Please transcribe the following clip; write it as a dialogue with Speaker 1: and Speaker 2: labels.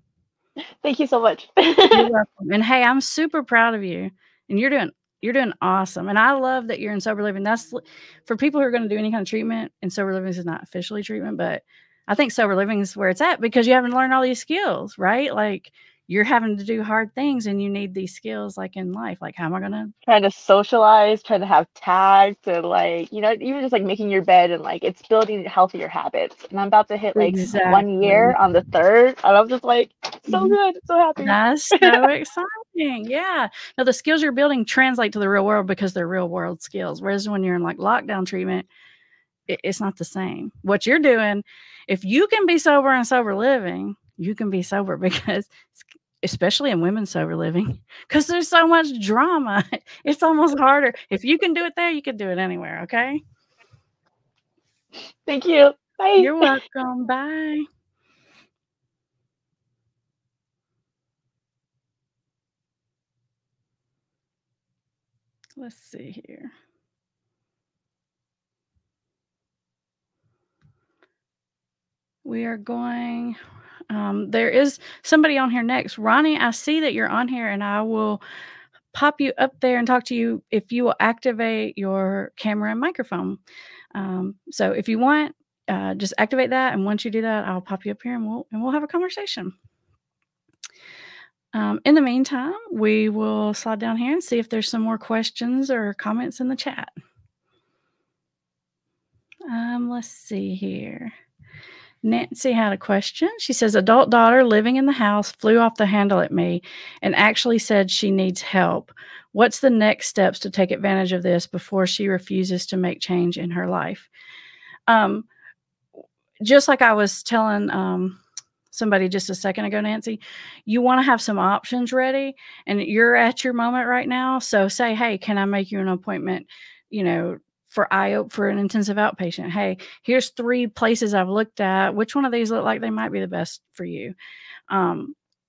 Speaker 1: Thank you so much.
Speaker 2: and hey, I'm super proud of you. And you're doing you're doing awesome. And I love that you're in sober living. That's for people who are going to do any kind of treatment, and sober living is not officially treatment, but I think sober living is where it's at because you haven't learned all these skills, right? Like you're having to do hard things and you need these skills like in life like how am i gonna
Speaker 1: trying to socialize trying to have tact and like you know even just like making your bed and like it's building healthier habits and i'm about to hit like exactly. one year on the third and i'm just like so mm-hmm. good so happy
Speaker 2: that's so exciting. Yeah. Now the skills you're building translate to the real world because they're real world skills. Whereas when you're in like lockdown treatment, it, it's not the same. What you're doing, if you can be sober and sober living, you can be sober because especially in women's sober living because there's so much drama. It's almost harder. If you can do it there you can do it anywhere okay?
Speaker 1: Thank you. Bye.
Speaker 2: You're welcome. Bye. Let's see here. We are going um, there is somebody on here next. Ronnie, I see that you're on here and I will pop you up there and talk to you if you will activate your camera and microphone. Um, so if you want, uh, just activate that. And once you do that, I'll pop you up here and we'll, and we'll have a conversation. Um, in the meantime, we will slide down here and see if there's some more questions or comments in the chat. Um, let's see here. Nancy had a question. She says, Adult daughter living in the house flew off the handle at me and actually said she needs help. What's the next steps to take advantage of this before she refuses to make change in her life? Um, just like I was telling um, somebody just a second ago, Nancy, you want to have some options ready and you're at your moment right now. So say, hey, can I make you an appointment? You know, for IOP for an intensive outpatient. Hey, here's three places I've looked at. Which one of these look like they might be the best for you? Um,